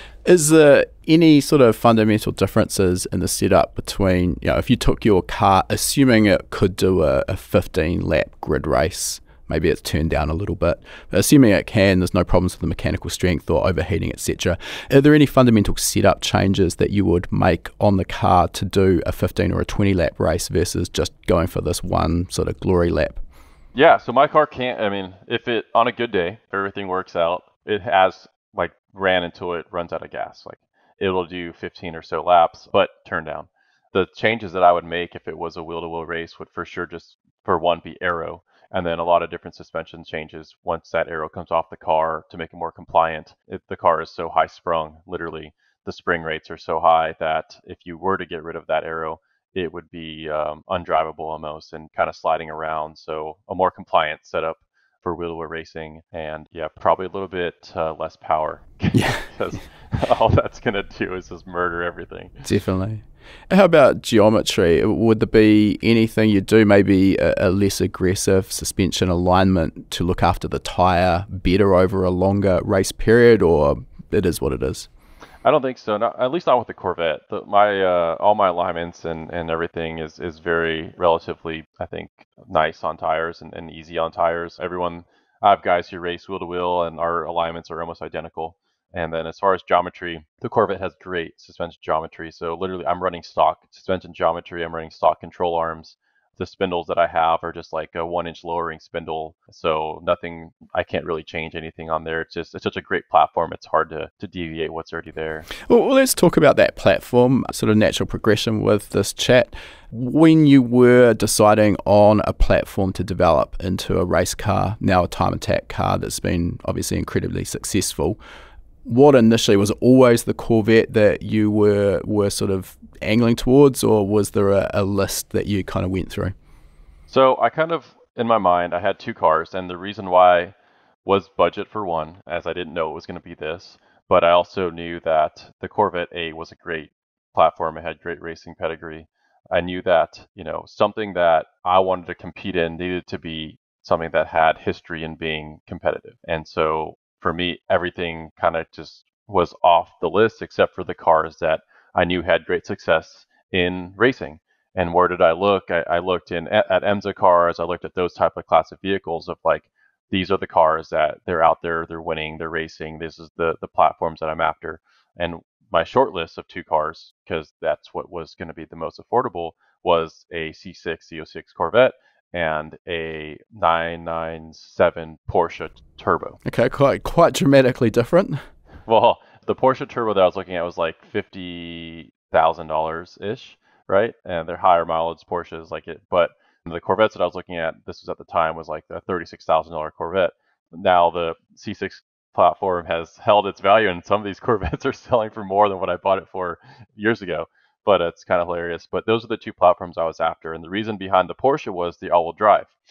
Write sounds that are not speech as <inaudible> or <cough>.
<laughs> Is there any sort of fundamental differences in the setup between you know if you took your car assuming it could do a, a 15 lap grid race maybe it's turned down a little bit. But assuming it can, there's no problems with the mechanical strength or overheating, etc. Are there any fundamental setup changes that you would make on the car to do a 15 or a 20 lap race versus just going for this one sort of glory lap? Yeah, so my car can't. I mean, if it on a good day, everything works out, it has like ran until it runs out of gas. Like it'll do 15 or so laps, but turn down. The changes that I would make if it was a wheel to wheel race would for sure just for one be aero and then a lot of different suspension changes once that aero comes off the car to make it more compliant. If the car is so high sprung, literally, the spring rates are so high that if you were to get rid of that aero, it would be um, undrivable almost and kind of sliding around. So a more compliant setup for wheel to wheel racing, and yeah, probably a little bit uh, less power. <laughs> Yeah, because all that's gonna do is just murder everything. Definitely. How about geometry? Would there be anything you'd do, maybe a, a, less aggressive suspension alignment to look after the tyre better over a longer race period, or it is what it is? I don't think so. Not, at least not with the Corvette. The, my uh, all my alignments and, and everything is, is very relatively, I think, nice on tires and, and easy on tires. Everyone, I have guys who race wheel to wheel, and our alignments are almost identical. And then as far as geometry, the Corvette has great suspension geometry. So literally, I'm running stock suspension geometry. I'm running stock control arms the spindles that I have are just like a one inch lowering spindle. So nothing, I can't really change anything on there. It's just, it's such a great platform. It's hard to, to deviate what's already there. Well, let's talk about that platform, sort of natural progression with this chat. When you were deciding on a platform to develop into a race car, now a time attack car that's been obviously incredibly successful, what initially was always the Corvette that you were were sort of angling towards, or was there a, a list that you kind of went through? So I kind of in my mind I had two cars, and the reason why was budget for one, as I didn't know it was going to be this, but I also knew that the Corvette A was a great platform. It had great racing pedigree. I knew that you know something that I wanted to compete in needed to be something that had history in being competitive, and so for me, everything kind of just was off the list except for the cars that I knew had great success in racing. And where did I look? I, I looked in at, at IMSA cars. I looked at those type of class of vehicles of like these are the cars that they're out there, they're winning, they're racing. This is the the platforms that I'm after. And my short list of two cars, because that's what was going to be the most affordable, was a C6 Z06 Corvette and a 997 Porsche Turbo. Okay, quite quite dramatically different. Well, the Porsche Turbo that I was looking at was like fifty thousand dollars ish, right? And they're higher mileage Porsches like it, but the Corvettes that I was looking at, this was at the time was like a thirty-six thousand dollar Corvette. Now the C6 platform has held its value, and some of these <laughs> Corvettes are selling for more than what I bought it for years ago but it's kind of hilarious. But those are the two platforms I was after. And the reason behind the Porsche was the all wheel drive.